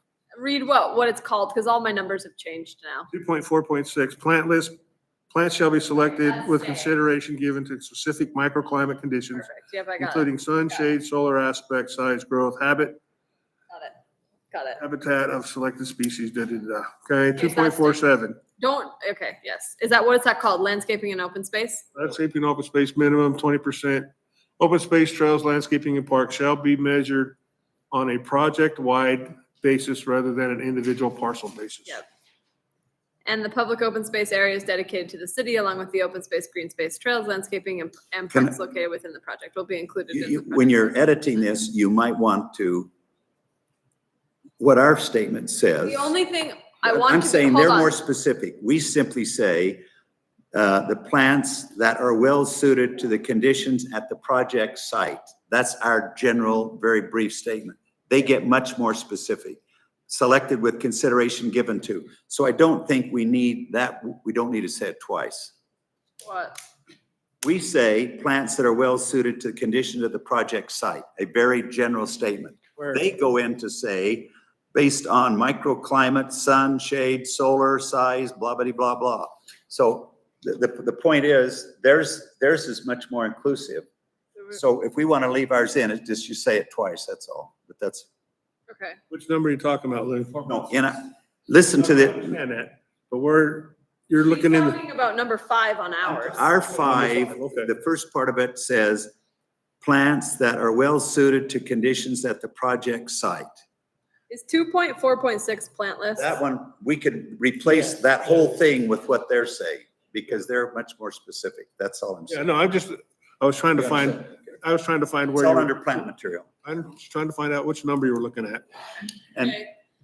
Read what, what it's called, because all my numbers have changed now. Two point four point six, plant list. Plants shall be selected That's with it. consideration given to specific microclimate conditions, Perfect. Yep, I got it. including sun, Got it. shade, solar aspect, size, growth, habit, Got it. Got it. habitat of selected species, da, da, da. Okay, two point Okay, that's four seven. Don't, okay, yes. Is that, what is that called? Landscaping and open space? Landscaping open space minimum twenty percent. Open space trails, landscaping and parks shall be measured on a project-wide basis rather than an individual parcel basis. Yep. And the public open space area is dedicated to the city along with the open space, green space, trails, landscaping and- and Can I- parks located within the project will be included. You- in you- the When project you're list. editing this, you might want to, what our statement says. The only thing I But want to. I'm be- saying hold they're on. more specific. We simply say, uh, the plants that are well suited to the conditions at the project site. That's our general, very brief statement. They get much more specific, selected with consideration given to. So I don't think we need that, we don't need to say it twice. What? We say plants that are well suited to the condition of the project site, a very general statement. They go in to say, based on microclimate, sun, shade, solar size, blah, blah, blah, blah. So the, the, the point is, theirs, theirs is much more inclusive. So if we want to leave ours in, it's just you say it twice, that's all. But that's, Okay, Which number are you talking about, Lou? no, and I, listen to I the, understand that, but we're, you're looking He's in, the- Talking about number five on ours. Our five, Okay. the first part of it says, plants that are well suited to conditions at the project site. Is two point four point six plant list? That one, we could replace that whole thing with what they're saying, because they're much more specific. That's all I'm yeah, saying. no, I'm just, I was trying to find, I was trying to find It's where you all were, under plant material. I'm just trying to find out which number you were looking at. And Okay.